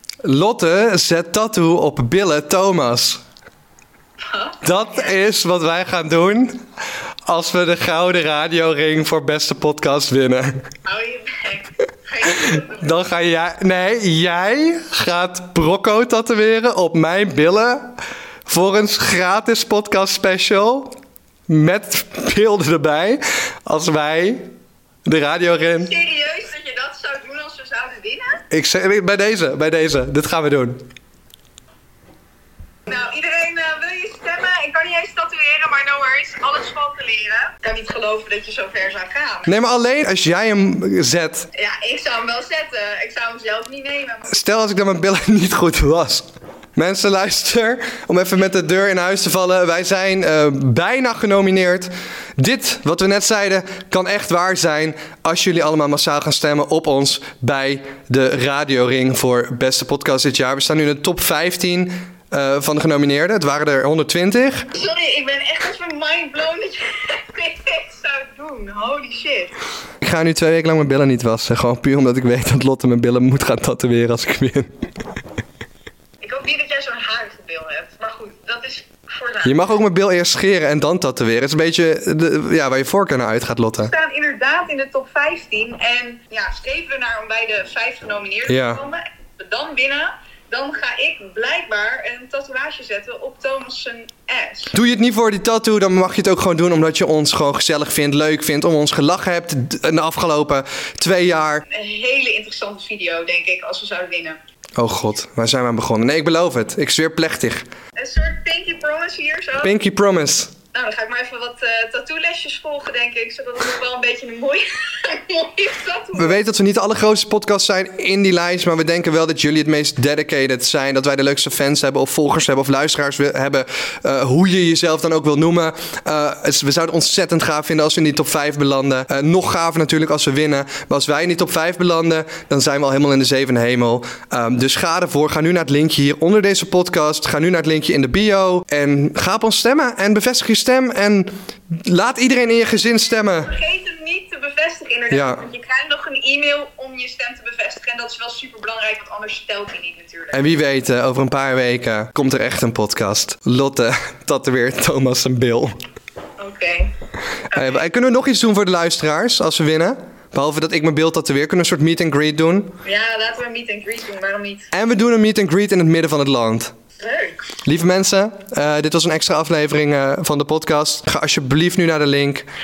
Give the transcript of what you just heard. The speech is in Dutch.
Lotte zet tattoo op billen Thomas. Dat is wat wij gaan doen als we de gouden radioring voor beste podcast winnen. Hou Oh, je bek. Ga je niet doen. Dan ga jij... Nee, jij gaat Brocco tatoeëren op mijn billen... voor een gratis podcast special... met beelden erbij... als wij de radioring... Serieus dat je dat zou doen als we zouden winnen? Ik zeg, bij deze, bij deze. Dit gaan we doen. Nou, iedereen eh, wil je stemmen? Ik kan niet eens tatoeëren, maar no worries. Alles valt te leren. Ik kan niet geloven dat je zo ver zou gaan. Nee, maar alleen als jij hem zet. Ja, ik zou hem wel zetten. Ik zou hem zelf niet nemen. Stel als ik dan mijn billen niet goed was. Mensen, luister. Om even met de deur in huis te vallen. Wij zijn eh, bijna genomineerd. Dit, wat we net zeiden, kan echt waar zijn. Als jullie allemaal massaal gaan stemmen op ons bij de Radioring voor Beste Podcast dit jaar. We staan nu in de top 15 eh, van de genomineerden. Het waren er 120. Sorry, ik ben echt even mindblown dat je dit zou doen. Holy shit. Ik ga nu twee weken lang mijn billen niet wassen. Gewoon puur omdat ik weet dat Lotte mijn billen moet gaan tatoeëren als ik win. Ik hoop niet dat jij zo'n harige bil hebt. Maar goed, dat is voor later. Je mag ook mijn bil eerst scheren en dan tatoeëren. Het is een beetje de, ja, waar je voorkeur naar uitgaat, Lotte. We staan inderdaad in de top 15. En ja, streven we naar om bij de vijf genomineerden Ja. te komen. En Als we dan winnen, dan ga ik blijkbaar een tatoeage zetten op Thomas' zijn ass. Doe je het niet voor die tattoo, dan mag je het ook gewoon doen omdat je ons gewoon gezellig vindt, leuk vindt, om ons gelachen hebt d- in de afgelopen twee jaar. Een hele interessante video, denk ik, als we zouden winnen. Oh god, waar zijn we aan begonnen? Nee, ik beloof het. Ik zweer plechtig. Een soort pinky promise hier zo. Pinky promise. Nou, dan ga ik maar even wat eh tattoo-lesjes volgen, denk ik. Zodat het nog wel een beetje een mooie, mooie tattoo We weten dat we niet de allergrootste podcast zijn in die lijst, maar we denken wel dat jullie het meest dedicated zijn. Dat wij de leukste fans hebben, of volgers hebben, of luisteraars wi- hebben. eh, hoe je jezelf dan ook wil noemen. Eh, dus we zouden het ontzettend gaaf vinden als we in die top 5 belanden. Eh, nog gaver natuurlijk als we winnen. Maar als wij in die top 5 belanden, dan zijn we al helemaal in de zevende hemel. Ehm, dus ga ervoor. Ga nu naar het linkje hier onder deze podcast. Ga nu naar het linkje in de bio. En ga op ons stemmen. En bevestig je stem. En laat iedereen in je gezin stemmen. Vergeet hem niet te bevestigen, inderdaad. Ja. Want je krijgt nog een e-mail om je stem te bevestigen. En dat is wel super belangrijk, want anders stelt hij niet natuurlijk. En wie weet, eh, over een paar weken komt er echt een podcast. Lotte tatoeëert Thomas en Bill. Oké. Eh, en kunnen we nog iets doen voor de luisteraars als we winnen? Behalve dat ik mijn beeld tatoeëer, kunnen we een soort meet and greet doen. Ja, laten we een meet and greet doen, waarom niet? En we doen een meet and greet in het midden van het land. Leuk. Lieve mensen, eh, dit was een extra aflevering eh, van de podcast. Ga alsjeblieft nu naar de link.